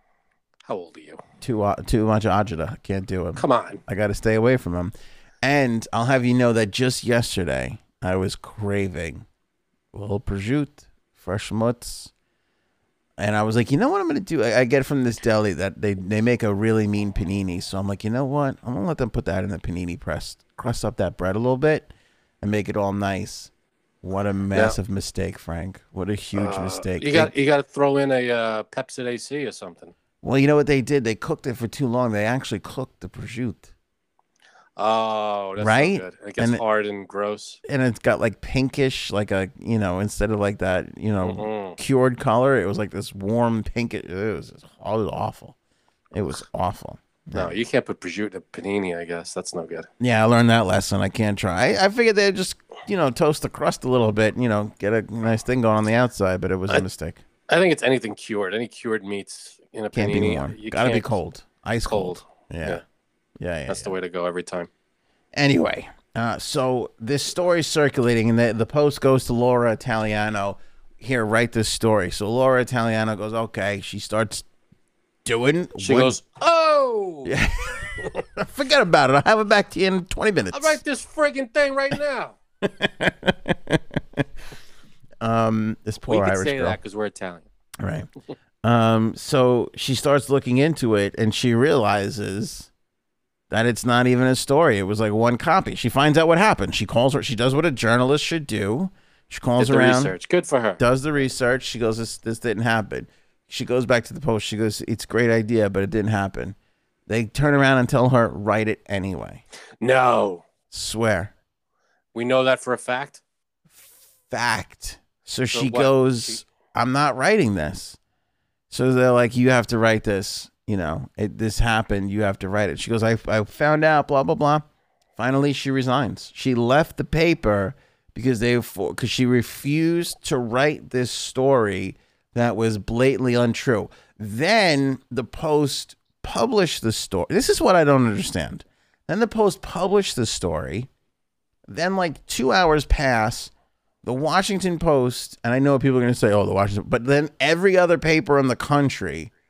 How old are you? Too uh, too much agita. I can't do it. Come on. I got to stay away from them. And I'll have you know that just yesterday I was craving a little prosciutto, fresh mutts. And I was like, you know what I'm gonna do? I, I get from this deli that they, they make a really mean panini, so I'm like, you know what? I'm gonna let them put that in the panini press, crust up that bread a little bit, and make it all nice. What a massive mistake, Frank! What a huge Uh, mistake. You It- got you got to throw in a uh, Pepsi AC or something. well, you know what they did? They cooked it for too long. They actually cooked the prosciutto, Oh, that's not Right? good. It gets And- hard and gross. and it's got like pinkish, like a you know, instead of like that you know Mm. cured color, it was like this warm pink. It was, oh, it was awful. It was awful. No, you can't put prosciutto in a panini. I guess that's no good. Yeah, I learned that lesson. I can't try. I, I figured they'd just, you know, toast the crust a little bit, you know, get a nice thing going on the outside, but it was a I- mistake. I think it's anything cured. Any cured meats in a Can't panini. be warm. you Gotta be can't- cold. Ice cold. Cold. Yeah. Yeah, Yeah. yeah. That's yeah. the way to go every time. Anyway, uh, so this story's circulating, and the, the post goes to Laura Italiano. Here, write this story. So Laura Italiano goes, okay. She starts doing. She what- goes, "Oh, forget about it. I'll have it back to you in 20 minutes. I'll write this friggin' thing right now." Um, this we poor can Irish say girl. that because we're Italian. Right. Um, so she starts looking into it and she realizes that it's not even a story. It was like one copy. She finds out what happened. She calls her, she does what a journalist should do. She calls Did the around, research. Good for her. does the research. She goes, this, this didn't happen. She goes back to the post. She goes, it's a great idea, but it didn't happen. They turn around and tell her, write it anyway. No, Swear. we know that for a fact. fact. So, So she what? goes, She- I'm not writing this. So they're like, you have to write this. You know, it, this happened. You have to write it. She goes, I, I found out, blah, blah, blah. Finally, she resigns. She left the paper because they, because she refused to write this story that was blatantly untrue. Then the Post published the story. This is what I don't understand. Then the Post published the story. Then, like, two hours pass the Washington Post, and I know people are going to say, "Oh, the Washington," but then every other paper in the country